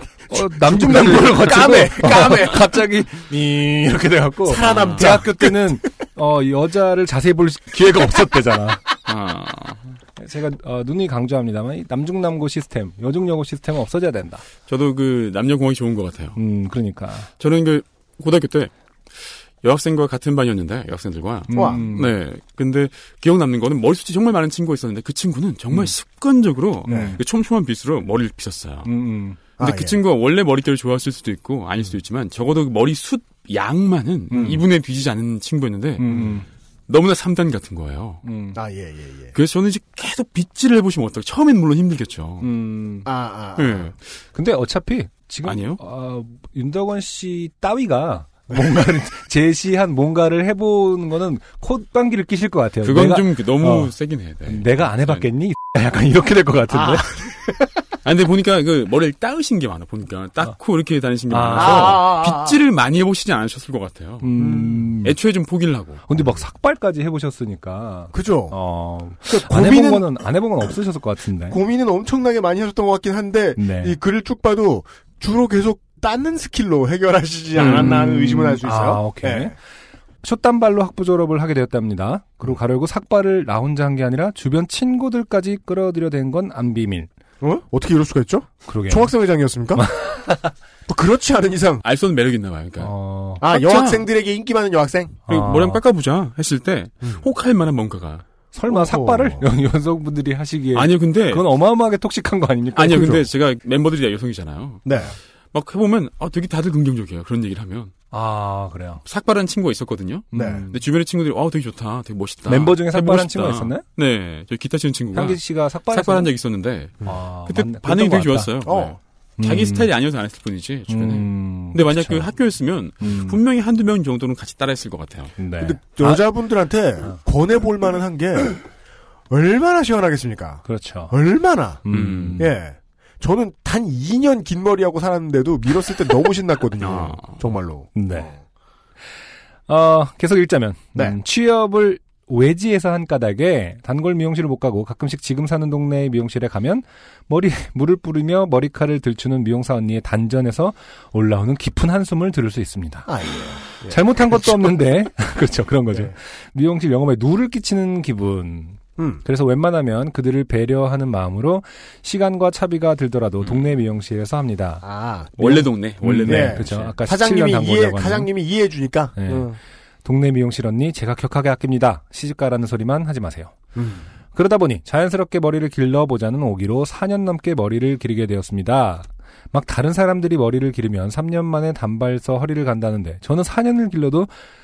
어, 남중 남고를 거치고 까매, 까매. 어, 갑자기 이- 이렇게 돼갖고 어, 살아남자. 대학교 때는 어, 여자를 자세히 볼 기회가 없었대잖아. 아. 제가 어, 눈이 강조합니다만 이 남중남고 시스템, 여중여고 시스템은 없어져야 된다. 저도 그 남녀공학이 좋은 것 같아요. 음, 그러니까. 저는 그 고등학교 때 여학생과 같은 반이었는데 여학생들과 음, 와. 네 근데 기억 남는 거는 머리숱이 정말 많은 친구가 있었는데 그 친구는 정말 음. 습관적으로 네. 그 촘촘한 빗으로 머리를 빗었어요. 음, 음. 근데 아, 그 예. 친구가 원래 머릿결을 좋아했을 수도 있고 아닐 수도 있지만 적어도 그 머리숱 양만은 음. 2분의 뒤지지 않은 친구였는데 음, 너무나 3단 같은 거예요. 음. 아, 예, 예, 예. 그래서 저는 이제 계속 빗질을 해보시면 어떨까. 처음엔 물론 힘들겠죠. 음. 아, 아. 예. 근데 어차피 지금 아니요? 어, 윤덕원 씨 따위가 뭔가를 제시한 뭔가를 해보는 거는 콧방귀를 끼실 것 같아요. 그건 네. 내가, 좀 너무 어. 세긴 해. 네. 내가 안 해봤겠니? 약간 이렇게 될 것 같은데. 아, 근데 보니까 그 머리를 따으신 게 많아. 보니까 닦고 이렇게 다니신 게 아. 많아서 아, 아, 아. 빗질을 많이 해보시지 않으셨을 것 같아요. 음. 애초에 좀 포기를 하고. 근데 막 삭발까지 해보셨으니까. 그죠? 어. 그러니까 안 고민은 해본 거는 안 해본 건 없으셨을 것 같은데. 고민은 엄청나게 많이 하셨던 것 같긴 한데 네. 이 글을 쭉 봐도 주로 계속 닦는 스킬로 해결하시지 않았나 하는 의심을 할 수 있어요. 음. 아, 오케이. 예. 숏단발로 학부 졸업을 하게 되었답니다. 그리고 가려고 삭발을 나 혼자 한 게 아니라 주변 친구들까지 끌어들여 댄 건 안 비밀. 어? 어떻게 이럴 수가 있죠? 그러게. 총학생회장이었습니까? 뭐 그렇지 않은 이상 알선 매력이 있나 봐요. 그러니까. 어, 아 맞죠? 여학생들에게 인기 많은 여학생. 그리고 아. 머리 한번 깎아보자 했을 때 음. 혹할 만한 뭔가가. 설마 어. 삭발을 연성분들이 하시기에 아니요, 근데. 그건 어마어마하게 톡식한 거 아닙니까? 아니요, 그죠? 근데 제가 멤버들이 다 여성이잖아요. 네. 막 해보면 아, 되게 다들 긍정적이에요. 그런 얘기를 하면. 아 그래요. 삭발한 친구가 있었거든요. 네. 근데 주변의 친구들이 아, 되게 좋다. 되게 멋있다. 멤버 중에 삭발한 해보고 싶다. 친구가 있었나요? 네. 저 기타 치는 친구가 향기 씨가 삭발을 삭발한 적이 있었는데 아, 그때 맞네. 반응이 그랬던 되게 것 같다. 좋았어요. 어. 네. 자기 음. 스타일이 아니어서 안 했을 뿐이지 주변에. 음, 근데 만약 그 그쵸. 학교였으면 음. 분명히 한두 명 정도는 같이 따라했을 것 같아요. 네. 아. 근데 여자분들한테 권해볼 만한 한 게 얼마나 시원하겠습니까? 그렇죠. 얼마나. 음. 예. 저는 단 2년 긴 머리하고 살았는데도 밀었을 때 너무 신났거든요. 아. 정말로. 네. 어, 계속 읽자면. 네. 음, 취업을 외지에서 한 까닭에 단골 미용실을 못 가고 가끔씩 지금 사는 동네의 미용실에 가면 머리 물을 뿌리며 머리카락을 들추는 미용사 언니의 단전에서 올라오는 깊은 한숨을 들을 수 있습니다. 아, 예. 예. 잘못한 것도 없는데 그렇죠 그런 거죠. 네. 미용실 영업에 누를 끼치는 기분. 음. 그래서 웬만하면 그들을 배려하는 마음으로 시간과 차비가 들더라도 동네 미용실에서 합니다. 아. 원래 동네, 원래 음, 동네. 네, 그렇죠. 아까 17년 사장님이 단골이라고 이해, 하는. 사장님이 이해해주니까. 네. 음. 동네 미용실 언니 제가 격하게 아낍니다. 시집가라는 소리만 하지 마세요. 음. 그러다 보니 자연스럽게 머리를 길러보자는 오기로 4년 넘게 머리를 기르게 되었습니다. 막 다른 사람들이 머리를 기르면 3년 만에 단발서 허리를 간다는데 저는 4년을 길러도